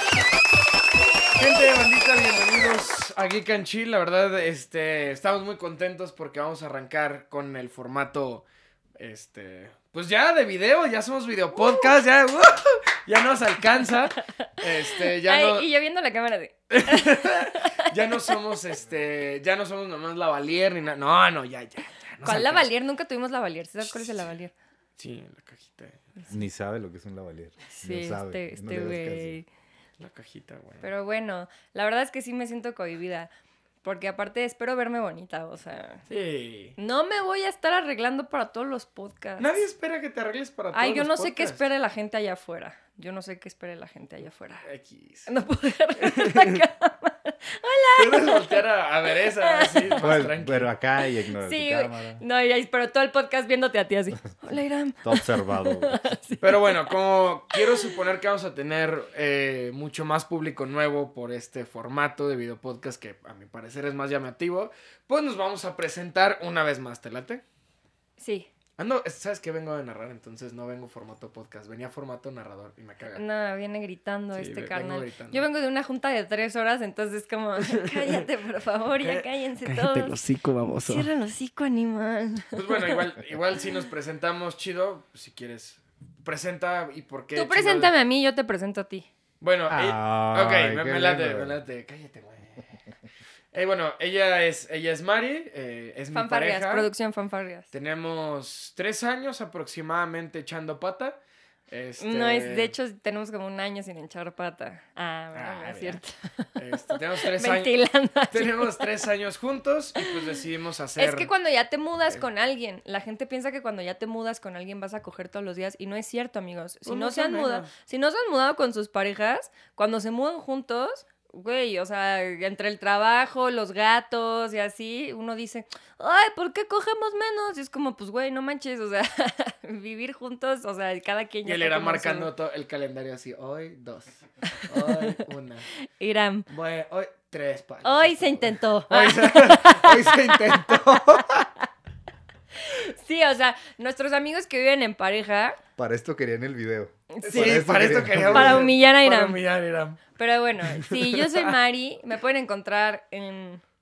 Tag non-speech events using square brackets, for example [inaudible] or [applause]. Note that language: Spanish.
Gente, bandita, bienvenidos a Geek and Chill. La verdad, este, estamos muy contentos porque vamos a arrancar con el formato, este, pues ya de video, ya somos video podcast, ya, ¡uh! ya nos alcanza. Este, ya Ay, no, Y yo viendo la cámara de. ya no somos, este, ya no somos nomás Lavalier ni nada. No, no, ya, ya, ya. nos ¿Cuál alcanza. lavalier? Nunca tuvimos lavalier. ¿Sabes cuál es el lavalier? Sí, en la cajita, en Ni sabe lo que es un lavalier. Sí, no sabe, este, no este le hagas güey. la cajita, güey. Pero bueno, la verdad es que sí me siento cohibida. Porque aparte espero verme bonita, o sea. Sí. No me voy a estar arreglando para todos los podcasts. Nadie espera que te arregles para todos Ay, yo los no sé qué podcasts. espere la gente allá afuera. Yo no sé qué espere la gente allá afuera. [laughs] X. No puedo agarrar [laughs] la cámara. Puedes voltear a, a ver esa, así, más caso. Pues, tranqui. pero acá y ignora Sí, tu güey. cámara. No, y ahí- pero todo el podcast viéndote a [laughs] ti así. Hola, Iram. Está observado. güey. Pero bueno, como quiero suponer que vamos a tener eh, mucho más público nuevo por este formato de videopodcast que a mi parecer es más llamativo, pues nos vamos a presentar una vez más, ¿te late? Sí. Ando, es- sabes que vengo de narrar, entonces no vengo formato podcast, venía formato narrador y me caga. No, viene gritando Sí, ve- este vengo carnal. gritando. Yo vengo de una junta de tres horas, entonces como, [laughs] cállate, por favor, ya cállense todos. hocico, baboso. Cierra el hocico, animal. Pues bueno, igual, igual si nos presentamos chido, si quieres, presenta y por qué. Tú chingado- preséntame a mí, yo te presento a ti. Bueno, eh, Ok, Ay, me, qué me late, lindo. me late. Cállate, güey. Eh, bueno, ella es, ella es Mari, eh, es mi Fanfarrias, pareja. producción fanfarrias. Tenemos tres años aproximadamente echando pata. Este, No es, de hecho, tenemos como un año sin echar pata. Ah, bueno, Ah, no es mira. cierto. este, [laughs] tenemos tres años. Ventilando. Tenemos tres años juntos y pues decidimos hacer. Es que cuando ya te mudas Eh. con alguien, la gente piensa que cuando ya te mudas con alguien vas a coger todos los días y no es cierto, amigos. Si Pues no más se o han mudado, menos. si no se han mudado con sus parejas, cuando se mudan juntos, güey, o sea, entre el trabajo, los gatos y así, uno dice, "Ay, ¿por qué cogemos menos?" Y es como, "Pues güey, no manches, o sea, [laughs] vivir juntos, o sea, cada quien Y ya él está era como su- marcando todo el calendario así: hoy dos, [laughs] hoy una, Irán. bueno, hoy tres. palos. Hoy se intentó. [laughs] Hoy se, hoy se [laughs] intentó. Sí, o sea, nuestros amigos que viven en pareja, Para esto querían el video. Sí, Para esto para esto queríamos- queríamos- Para humillar a Para Irán. humillar a Iram. Pero bueno, sí, [laughs] yo soy Mari, me pueden encontrar en,